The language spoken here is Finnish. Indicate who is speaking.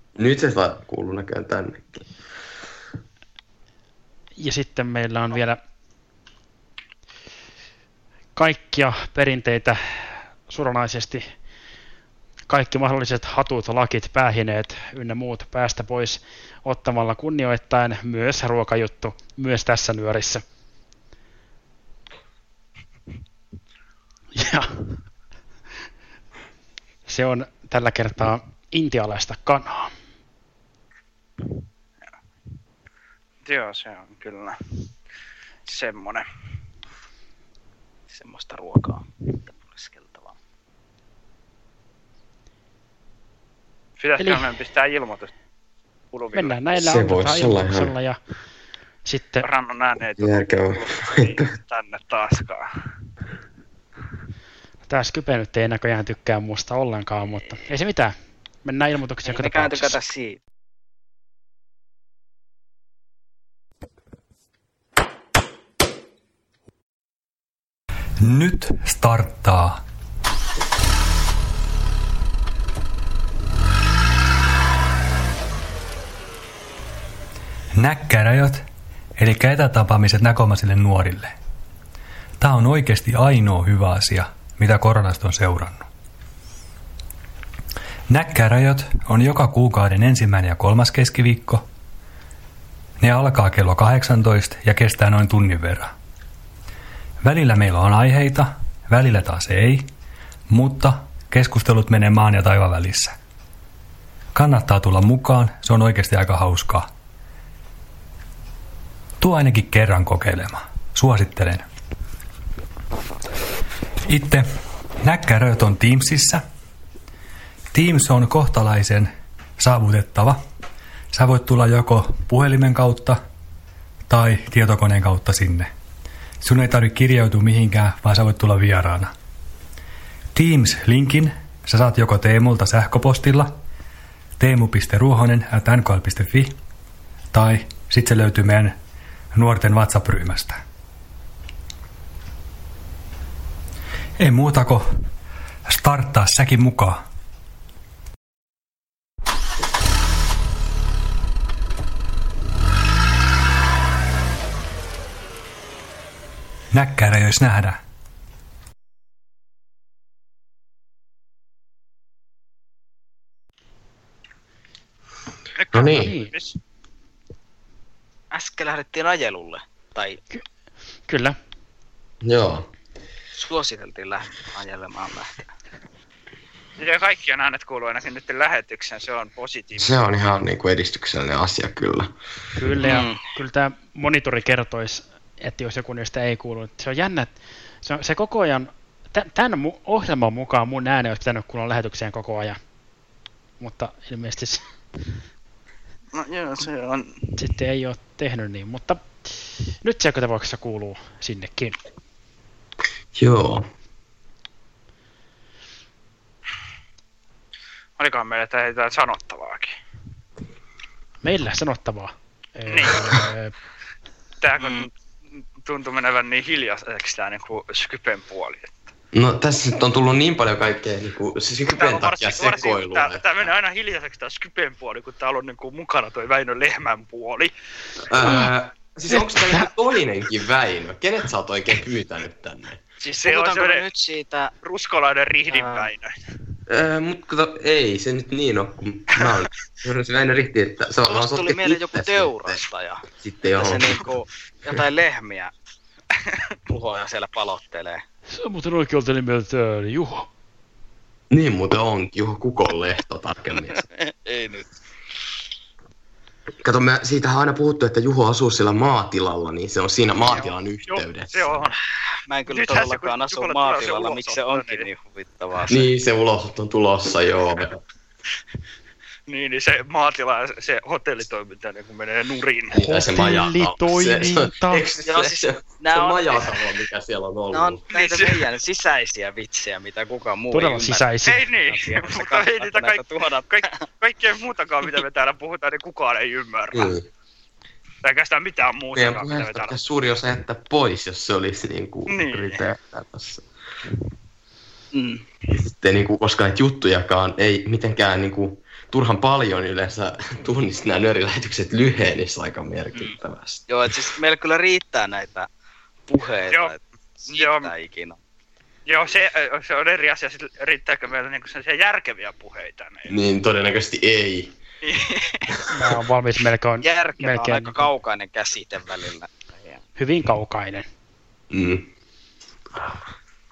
Speaker 1: Nyt se kuuluu näköjään tännekin.
Speaker 2: Ja sitten meillä on vielä kaikkia perinteitä suoranaisesti kaikki mahdolliset hatut, lakit, päähineet ynnä muut päästä pois ottamalla kunnioittain myös ruokajuttu, myös tässä nyörissä. Ja se on tällä kertaa intialaista kanaa.
Speaker 3: Joo, se on kyllä semmonen.
Speaker 4: Semmoista ruokaa.
Speaker 3: Pitäisikö Eli... meidän pistää ilmoitus?
Speaker 2: Kuluville? Mennään näillä se ilmoituksella ja sitten...
Speaker 3: Rannon ääneet tänne taaskaan.
Speaker 2: Tää Skype nyt ei näköjään tykkää musta ollenkaan, mutta ei se mitään. Mennään.
Speaker 4: Ei mekään tykätä siitä.
Speaker 5: Nyt starttaa. Näkkärajot, eli etätapaamiset näkomaisille nuorille. Tämä on oikeasti ainoa hyvä asia, mitä koronasta on seurannut. Näkkärajot on joka kuukauden ensimmäinen ja kolmas keskiviikko. Ne alkaa kello 18 ja kestää noin tunnin verran. Välillä meillä on aiheita, välillä taas ei, mutta keskustelut menee maan ja taivaan välissä. Kannattaa tulla mukaan, se on oikeasti aika hauskaa. Tuo ainakin kerran kokeilemaan. Suosittelen. Itse näkkäröt on Teamsissa. Teams on kohtalaisen saavutettava. Sä voit tulla joko puhelimen kautta tai tietokoneen kautta sinne. Sun ei tarvitse kirjautua mihinkään, vaan sä voit tulla vieraana. Teams-linkin sä saat joko Teemulta sähköpostilla teemu.ruohonen at nkl.fi tai sitten se löytyy meidän nuorten WhatsApp-ryhmästä. Ei muuta kuin starttaa säkin mukaan. Näkkärä jos nähdä.
Speaker 1: No niin.
Speaker 4: Äsken lähdettiin ajelulle. Tai
Speaker 2: Ky- kyllä.
Speaker 1: Joo.
Speaker 4: suositeltiin lähteä ajelemaan lähteä.
Speaker 3: Ja kaikkien äänet kuuluu ainakin nyt lähetykseen, se on positiivista.
Speaker 1: Se on ihan niinku edistyksellinen asia kyllä.
Speaker 2: Kyllä, ja
Speaker 4: Mm.
Speaker 2: kyllä tämä monitori kertoisi, että jos joku niistä ei kuulu. että Se on jännä, että se, on, se koko ajan, tä- tämän ohjelman mukaan mun ääni olisi pitänyt kuulla lähetykseen koko ajan. Mutta ilmeisesti se
Speaker 3: No joo, se on.
Speaker 2: sitten ei ole tehnyt niin, mutta nyt se tapauksessa kuuluu sinnekin.
Speaker 1: Joo.
Speaker 3: Olikohan meillä tää jotain sanottavaakin?
Speaker 2: Meillä sanottavaa.
Speaker 3: Niin. Tää kun tuntuu menevän niin hiljaiseksi tää niinku Skypen puoli.
Speaker 1: No tässä nyt on tullut niin paljon kaikkea niinku
Speaker 3: Tää
Speaker 1: Skypen
Speaker 3: on
Speaker 1: takia sekoilua.
Speaker 3: tää,
Speaker 1: että-
Speaker 3: tää menee aina hiljaiseksi tää Skypen puoli, kun täällä on niinku mukana toi Väinö Lehmän puoli.
Speaker 1: Ää, siis onko tämä joku toinenkin Väinö? Kenet sä oot oikein pyytänyt tänne?
Speaker 4: Siis
Speaker 3: Se on
Speaker 4: puhutaanko
Speaker 3: semmonen-
Speaker 4: nyt siitä...
Speaker 3: Ruskolainen rihdin. Väinö.
Speaker 1: Ää, mut kato, ei se nyt niin ole, kun mä oon se Väinö Rihti, että se on vaan
Speaker 4: Tuosta tuli mieleen joku teurastaja.
Speaker 1: Sitten, sitten
Speaker 4: Ja se
Speaker 1: johon.
Speaker 4: niinku jotain lehmiä tuhoja siellä palottelee.
Speaker 2: Se on muuten oikealta nimeltä Juho.
Speaker 1: Niin muuten on, Juho Kukonlehto tarkemmin.
Speaker 4: Ei nyt.
Speaker 1: Kato, me siitähän on aina puhuttu, että Juho asuu siellä maatilalla, niin se on siinä maatilan
Speaker 3: Joo,
Speaker 1: yhteydessä.
Speaker 3: se on.
Speaker 4: Mä en kyllä
Speaker 3: Nythän
Speaker 4: todellakaan asu maatilalla, miksi se onkin
Speaker 3: niin-
Speaker 4: niin huvittavaa. Se.
Speaker 1: Niin, se ulosotto on tulossa, joo.
Speaker 3: Niin, niin se maatila ja se hotellitoiminta niin kun menee nurin.
Speaker 1: Niin, tai se majatalo. Se,
Speaker 2: Hotellitoiminta.
Speaker 1: se, eikö se,
Speaker 4: Joo,
Speaker 1: se,
Speaker 4: siis
Speaker 1: se,
Speaker 4: nää
Speaker 1: se
Speaker 4: on-
Speaker 1: majatalo, mikä siellä on ollut.
Speaker 4: Nämä on näitä
Speaker 3: Niin se-
Speaker 4: meidän sisäisiä vitsejä, mitä kukaan muu
Speaker 2: Todella
Speaker 4: ei ymmärrä.
Speaker 2: sisäisiä.
Speaker 3: Ei niin,
Speaker 4: se
Speaker 3: mutta ei niitä
Speaker 4: tuoda.
Speaker 3: kaikki, kaikkea muutakaan, mitä me täällä puhutaan, niin kukaan ei ymmärrä.
Speaker 1: Mm.
Speaker 3: Tai oikeastaan mitään
Speaker 1: Meidän
Speaker 3: muutakaan, mitä me
Speaker 1: puheesta
Speaker 3: täällä...
Speaker 1: pitäisi suuri osa jättää pois, jos se olisi niin kuin
Speaker 3: Niin.
Speaker 1: ripeätä tässä.
Speaker 4: Mm.
Speaker 1: Ja Sitten niin kuin, koska näitä juttujakaan ei mitenkään niin kuin, turhan paljon yleensä tunnista nämä nörilähetykset lyhenisi aika merkittävästi.
Speaker 4: Joo, että siis meillä kyllä riittää näitä puheita,
Speaker 3: Joo.
Speaker 4: että
Speaker 3: Joo.
Speaker 4: siitä ikinä.
Speaker 3: Joo, se, se on eri asia, sit riittääkö meillä niinku sellaisia järkeviä puheita. Niin.
Speaker 1: Niin todennäköisesti ei.
Speaker 2: Mä oon valmis melkein,
Speaker 4: Järkevä on
Speaker 2: melkein
Speaker 4: aika kaukainen käsite välillä.
Speaker 2: hyvin kaukainen.
Speaker 1: Mm.